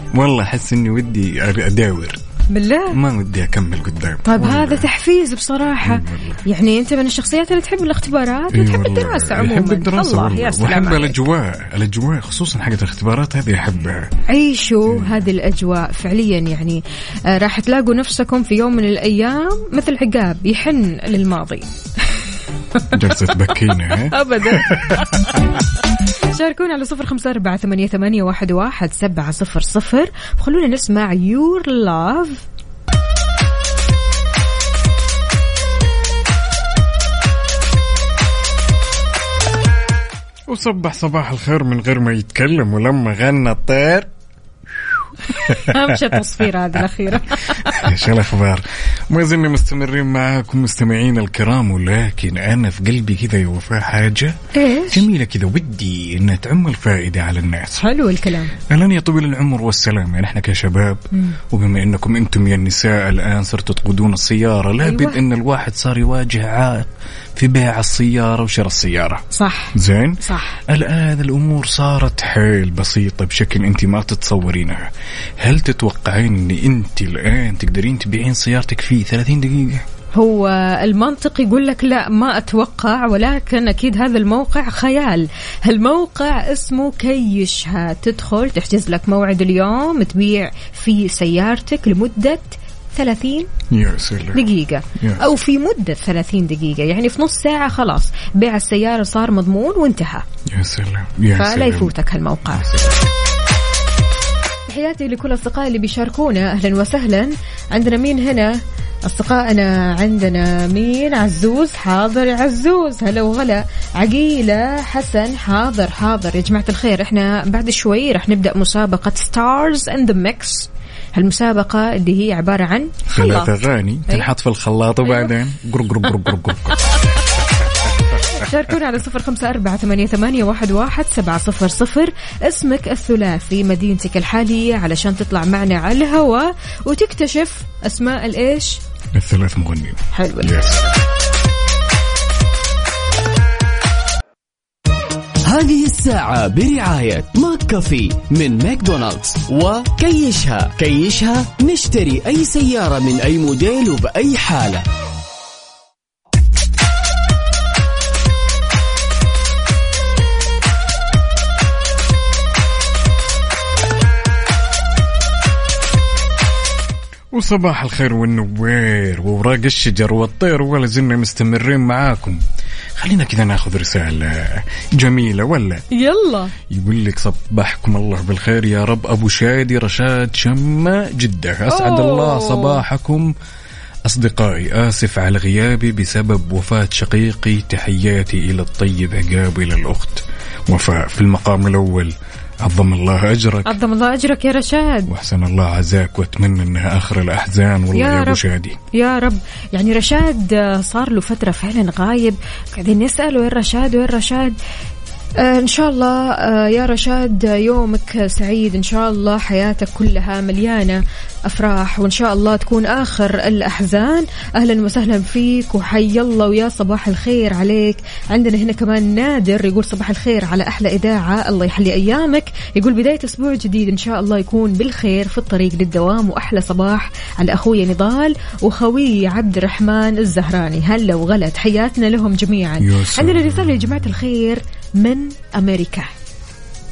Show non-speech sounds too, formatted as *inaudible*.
والله احس اني ودي اداور بالله ما ودي اكمل قدام طيب والله. هذا تحفيز بصراحة والله. يعني أنت من الشخصيات اللي تحب الاختبارات إي وتحب والله. الدراسة عموما احب الدراسه الله والله. يا سلام واحب عليك. الاجواء الاجواء خصوصا حقت الاختبارات هذه احبها عيشوا هذه الأجواء فعليا يعني آه، راح تلاقوا نفسكم في يوم من الأيام مثل عقاب يحن للماضي جلسه بكينا ها أبدا *laughs* شاركونا على صفر خمسة أربعة ثمانية, ثمانية واحد, واحد سبعة صفر صفر خلونا نسمع يور لاف وصبح صباح الخير من غير ما يتكلم ولما غنى الطير أمشى التصفيرة هذه الأخيرة ايش الاخبار؟ ما زلنا مستمرين معاكم مستمعين الكرام ولكن انا في قلبي كذا يا وفاء حاجه إيش؟ جميله كذا ودي انها تعمل فائده على الناس. حلو الكلام الان يا طويل العمر والسلام يعني احنا كشباب وبما انكم انتم يا النساء الان صرتوا تقودون السياره لابد أيوة. ان الواحد صار يواجه عائق في بيع السياره وشراء السياره. صح زين؟ صح الآن الأمور صارت حيل بسيطة بشكل أنت ما تتصورينها هل تتوقعين أن أنت الآن تقدرين تبيعين سيارتك في 30 دقيقة؟ هو المنطق يقول لك لا ما اتوقع ولكن اكيد هذا الموقع خيال الموقع اسمه كيشها تدخل تحجز لك موعد اليوم تبيع فيه سيارتك لمدة 30 يا سلام دقيقة Yes. أو في مدة 30 دقيقة يعني في نص ساعة خلاص بيع السيارة صار مضمون وانتهى يا سلام يا فلا سلام. يفوتك هالموقع تحياتي لكل أصدقائي اللي بيشاركونا أهلا وسهلا عندنا مين هنا أصدقائنا عندنا مين عزوز حاضر يا عزوز هلا وغلا عقيلة حسن حاضر حاضر يا جماعة الخير احنا بعد شوي رح نبدأ مسابقة ستارز ان ذا ميكس هالمسابقة اللي هي عبارة عن ثلاث خلاط أغاني تنحط في الخلاط وبعدين قرق قرق قرق قرق شاركونا على صفر خمسة أربعة ثمانية, ثمانية واحد, واحد سبعة صفر صفر اسمك الثلاثي مدينتك الحالية علشان تطلع معنا على الهواء وتكتشف أسماء الإيش *laughs* الثلاث مغنيين حلوة يس هذه الساعة برعاية ماك كافي من ماكدونالدز وكيشها كيشها نشتري أي سيارة من أي موديل وبأي حالة وصباح الخير والنوير ووراق الشجر والطير ولا زلنا مستمرين معاكم خلينا كذا ناخذ رسالة جميلة ولا يلا يقول لك صبحكم الله بالخير يا رب ابو شادي رشاد شمة جدة اسعد أوه. الله صباحكم اصدقائي اسف على غيابي بسبب وفاة شقيقي تحياتي الى الطيب عقاب الى الاخت وفاء في المقام الاول عظم الله اجرك عظم الله أجرك يا رشاد واحسن الله عزاك واتمنى انها اخر الاحزان والله يا يا, ابو رب. شادي يا رب يعني رشاد آه، صار له فترة فعلا غايب قاعدين نسأله وين رشاد وين رشاد آه، إن شاء الله آه، يا رشاد آه، يومك سعيد إن شاء الله حياتك كلها مليانة أفراح وإن شاء الله تكون آخر الأحزان أهلا وسهلا فيك وحي الله ويا صباح الخير عليك عندنا هنا كمان نادر يقول صباح الخير على أحلى إذاعة الله يحلي أيامك يقول بداية أسبوع جديد إن شاء الله يكون بالخير في الطريق للدوام وأحلى صباح على أخوي نضال وخوي عبد الرحمن الزهراني هلا وغلا تحياتنا لهم جميعا يا سلام. عندنا رسالة يا جماعة الخير من أمريكا